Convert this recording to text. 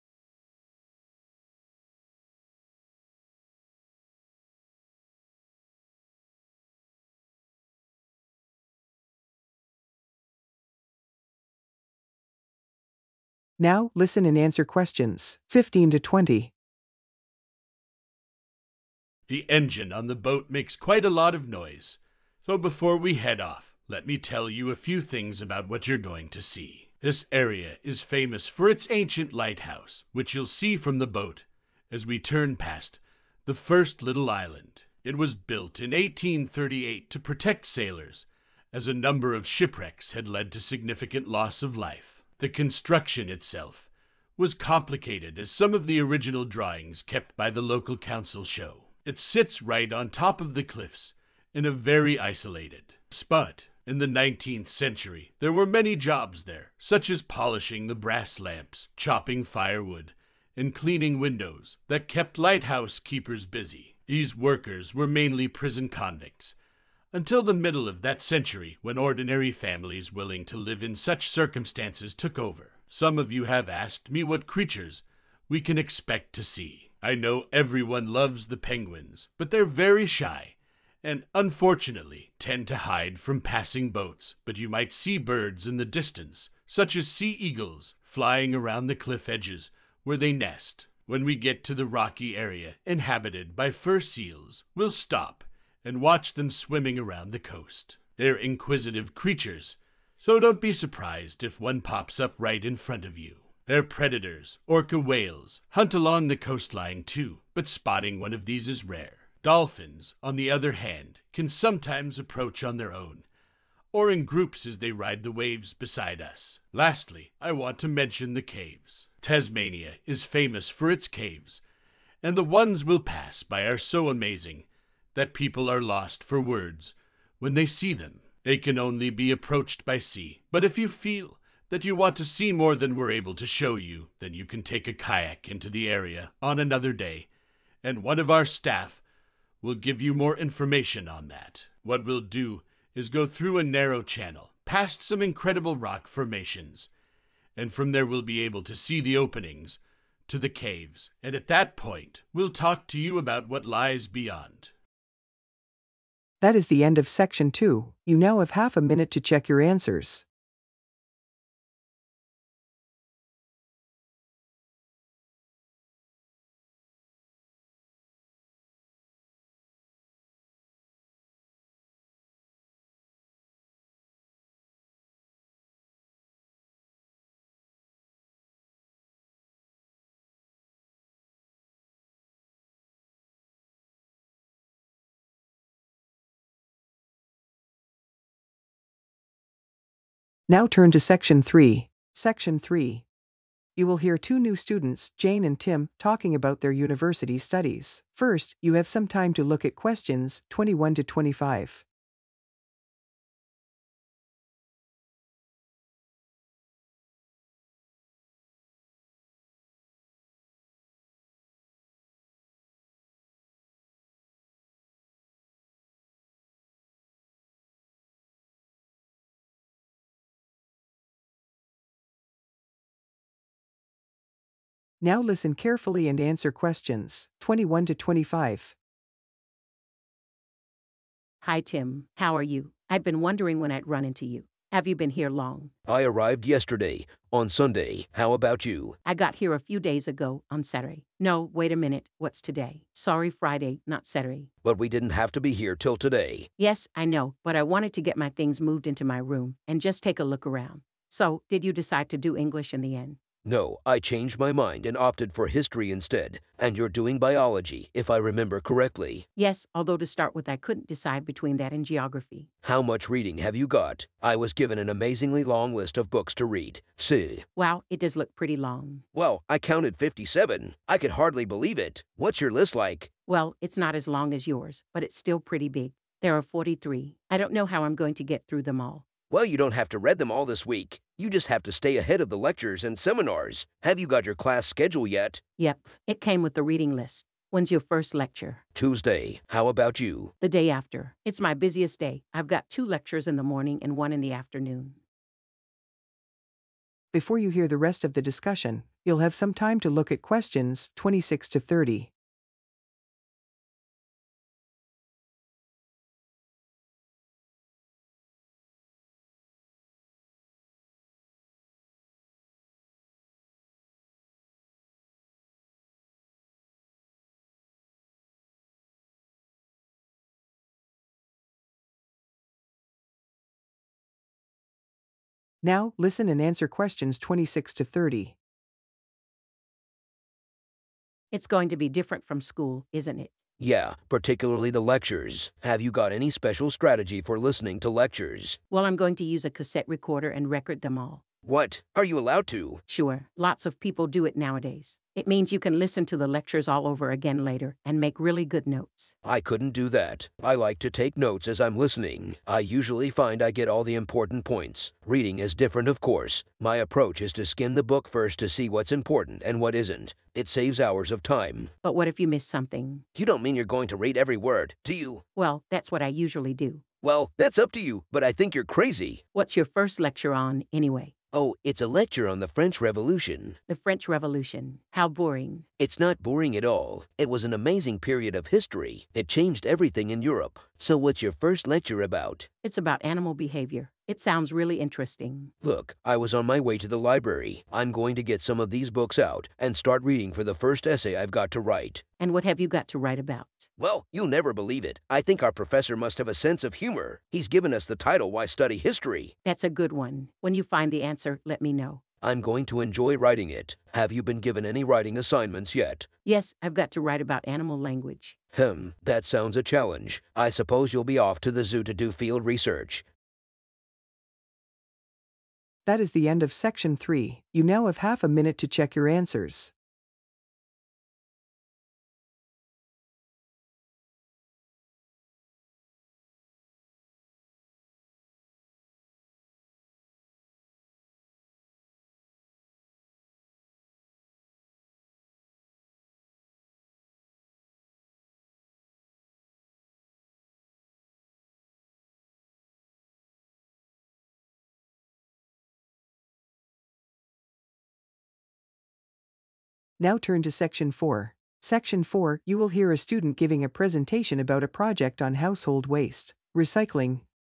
Now, listen and answer questions 15 to 20. The engine on the boat makes quite a lot of noise. So before we head off, let me tell you a few things about what you're going to see. This area is famous for its ancient lighthouse, which you'll see from the boat as we turn past the first little island. It was built in 1838 to protect sailors, as a number of shipwrecks had led to significant loss of life. The construction itself was complicated as some of the original drawings kept by the local council show. It sits right on top of the cliffs in a very isolated spot. In the 19th century, there were many jobs there, such as polishing the brass lamps, chopping firewood, and cleaning windows that kept lighthouse keepers busy. These workers were mainly prison convicts, until the middle of that century when ordinary families willing to live in such circumstances took over. Some of you have asked me what creatures we can expect to see. I know everyone loves the penguins, but they're very shy and unfortunately tend to hide from passing boats. But you might see birds in the distance, such as sea eagles, flying around the cliff edges where they nest. When we get to the rocky area inhabited by fur seals, we'll stop and watch them swimming around the coast. They're inquisitive creatures, so don't be surprised if one pops up right in front of you. They're predators. Orca whales hunt along the coastline too, but spotting one of these is rare. Dolphins, on the other hand, can sometimes approach on their own, or in groups as they ride the waves beside us. Lastly, I want to mention the caves. Tasmania is famous for its caves, and the ones we'll pass by are so amazing that people are lost for words when they see them. They can only be approached by sea. But if you feel that you want to see more than we're able to show you, then you can take a kayak into the area on another day, and one of our staff will give you more information on that. What we'll do is go through a narrow channel, past some incredible rock formations, and from there we'll be able to see the openings to the caves, and at that point we'll talk to you about what lies beyond. That is the end of section 2. You now have half a minute to check your answers. Now turn to Section 3. Section 3. You will hear two new students, Jane and Tim, talking about their university studies. First, you have some time to look at questions 21 to 25. Now listen carefully and answer questions 21 to 25. Hi, Tim. How are you? I've been wondering when I'd run into you. Have you been here long? I arrived yesterday, on Sunday. How about you? I got here a few days ago on Saturday. No, wait a minute. What's today? Sorry, Friday, not Saturday. But we didn't have to be here till today. Yes, I know, but I wanted to get my things moved into my room and just take a look around. So, did you decide to do English in the end? No, I changed my mind and opted for history instead. And you're doing biology, if I remember correctly. Yes, although to start with, I couldn't decide between that and geography. How much reading have you got? I was given an amazingly long list of books to read. See. Wow, it does look pretty long. Well, I counted 57. I could hardly believe it. What's your list like? Well, it's not as long as yours, but it's still pretty big. There are 43. I don't know how I'm going to get through them all. Well, you don't have to read them all this week. You just have to stay ahead of the lectures and seminars. Have you got your class schedule yet? Yep, it came with the reading list. When's your first lecture? Tuesday. How about you? The day after. It's my busiest day. I've got two lectures in the morning and one in the afternoon. Before you hear the rest of the discussion, you'll have some time to look at questions 26 to 30. Now, listen and answer questions 26 to 30. It's going to be different from school, isn't it? Yeah, particularly the lectures. Have you got any special strategy for listening to lectures? Well, I'm going to use a cassette recorder and record them all. What? Are you allowed to? Sure, lots of people do it nowadays. It means you can listen to the lectures all over again later and make really good notes. I couldn't do that. I like to take notes as I'm listening. I usually find I get all the important points. Reading is different, of course. My approach is to skim the book first to see what's important and what isn't. It saves hours of time. But what if you miss something? You don't mean you're going to read every word, do you? Well, that's what I usually do. Well, that's up to you, but I think you're crazy. What's your first lecture on, anyway? Oh, it's a lecture on the French Revolution. The French Revolution. How boring. It's not boring at all. It was an amazing period of history. It changed everything in Europe. So what's your first lecture about? It's about animal behavior. It sounds really interesting. Look, I was on my way to the library. I'm going to get some of these books out and start reading for the first essay I've got to write. And what have you got to write about? Well, you'll never believe it. I think our professor must have a sense of humor. He's given us the title Why Study History. That's a good one. When you find the answer, let me know. I'm going to enjoy writing it. Have you been given any writing assignments yet? Yes, I've got to write about animal language. Hmm, that sounds a challenge. I suppose you'll be off to the zoo to do field research. That is the end of section 3. You now have half a minute to check your answers. Now turn to section 4. Section 4, you will hear a student giving a presentation about a project on household waste, recycling.